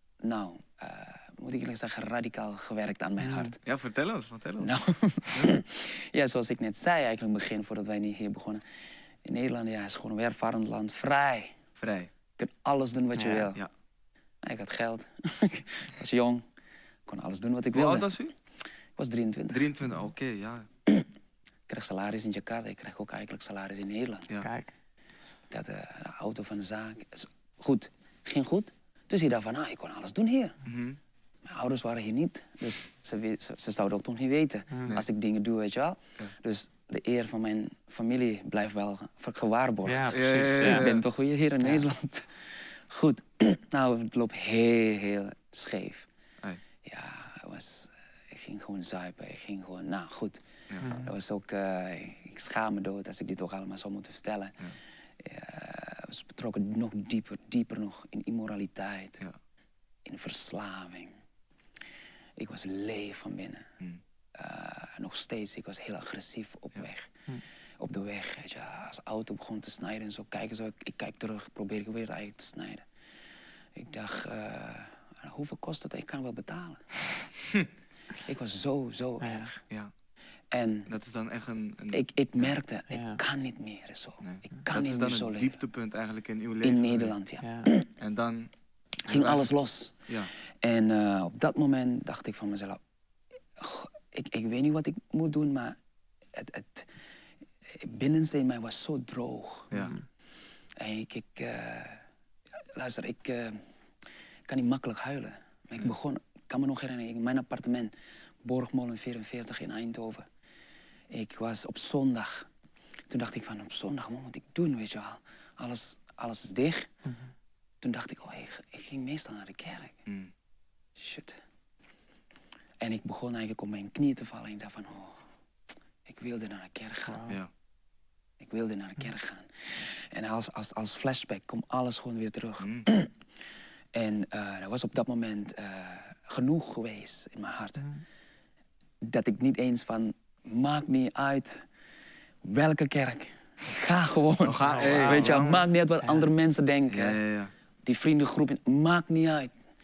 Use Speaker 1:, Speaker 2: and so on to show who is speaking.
Speaker 1: nou, eh, moet ik eerlijk zeggen, radicaal gewerkt aan mijn
Speaker 2: Mm.
Speaker 1: hart.
Speaker 3: Ja, vertel ons, vertel ons.
Speaker 1: Nou, ja, zoals ik net zei eigenlijk in het begin, voordat wij hier begonnen. In Nederland, ja, is gewoon een welvarend land, vrij.
Speaker 3: Vrij.
Speaker 1: Je kunt alles doen wat je
Speaker 2: Ja,
Speaker 1: wil.
Speaker 3: ja.
Speaker 1: Ik had geld, ik was jong, ik kon alles doen wat ik
Speaker 3: Hoe
Speaker 1: wilde.
Speaker 3: oud was u?
Speaker 1: Ik was 23.
Speaker 3: 23, oké, ja.
Speaker 1: Ik kreeg salaris in Jakarta, ik kreeg ook eigenlijk salaris in Nederland.
Speaker 3: Ja.
Speaker 2: Kijk.
Speaker 1: Ik had eh, een auto van de zaak. Is Goed, ging goed. Dus ik dacht van, nou, ik kon alles doen hier.
Speaker 3: Mhm.
Speaker 1: Mijn ouders waren hier niet, dus ze, ze, ze zouden ook toch niet weten.
Speaker 3: Nee.
Speaker 1: als ik dingen doe, weet je wel.
Speaker 3: Ja.
Speaker 1: Dus de eer van mijn familie blijft wel ge- gewaarborgd.
Speaker 2: Ja, precies.
Speaker 3: ja, ja,
Speaker 2: ja.
Speaker 1: Ik ben toch weer hier in
Speaker 2: Ja.
Speaker 1: Nederland. Goed, nou, het loopt heel, heel scheef. Ja, het was, ik ging gewoon zuipen. Ik ging gewoon, nou goed.
Speaker 3: Ja.
Speaker 1: Dat was ook, eh, ik schaam me dood als ik dit ook allemaal zou moeten vertellen. Ik was betrokken nog dieper, dieper nog in immoraliteit,
Speaker 3: Ja.
Speaker 1: in verslaving. Ik was leeg van binnen.
Speaker 3: Mm.
Speaker 1: Eh, nog steeds, ik was heel agressief op
Speaker 3: Ja.
Speaker 1: weg.
Speaker 2: Hm.
Speaker 1: Op de weg, weet je, als de auto begon te snijden en zo, kijken zo, ik, ik kijk terug, probeer ik weer eigenlijk te snijden. Ik dacht, eh, "Nou, hoeveel kost het? Ik kan wel betalen. ik was zo, zo
Speaker 2: Ja.
Speaker 1: erg.
Speaker 3: Ja,
Speaker 1: En
Speaker 3: dat is dan echt een... een
Speaker 1: ik, ik merkte,
Speaker 2: Ja.
Speaker 1: ik kan niet meer zo.
Speaker 3: nee.
Speaker 1: Ik kan
Speaker 3: dat
Speaker 1: niet
Speaker 3: is
Speaker 1: meer
Speaker 3: dan
Speaker 1: zo
Speaker 3: een
Speaker 1: leven.
Speaker 3: dieptepunt eigenlijk in uw leven.
Speaker 1: In. Nederland, ja.
Speaker 2: Ja.
Speaker 3: En dan...
Speaker 1: Ging alles los.
Speaker 3: Ja,
Speaker 1: En eh, op dat moment dacht ik van mezelf, "Goh, ik, ik weet niet wat ik moet doen, maar het, het binnenste in mij was zo droog.
Speaker 3: ja.
Speaker 1: En ik, ik eh, luister, ik eh, kan niet makkelijk huilen. Maar ik begon, ik kan me nog herinneren, in mijn appartement, Borgmolen 44 in Eindhoven. Ik was op zondag. Toen dacht ik van, op zondag, wat moet ik doen, weet je wel? Alles, alles is dicht. Toen dacht ik, oh, ik, ik ging meestal naar de kerk.
Speaker 3: Mm.
Speaker 1: Shit. En ik begon eigenlijk op mijn knieën te vallen. En ik dacht van, oh, ik wilde naar de kerk gaan.
Speaker 3: Ja.
Speaker 1: Ik wilde naar de kerk gaan. En als, als, als flashback komt alles gewoon weer terug.
Speaker 3: Mm.
Speaker 1: En eh er was op dat moment eh, genoeg geweest in mijn hart. Dat ik niet eens van, maakt niet uit welke kerk. Ga gewoon.
Speaker 3: Oh, ga- hey,
Speaker 1: Weet je,
Speaker 2: wauw.
Speaker 1: maakt niet uit wat andere mensen denken.
Speaker 3: Ja, ja, ja.
Speaker 1: Die vriendengroep, maakt niet uit.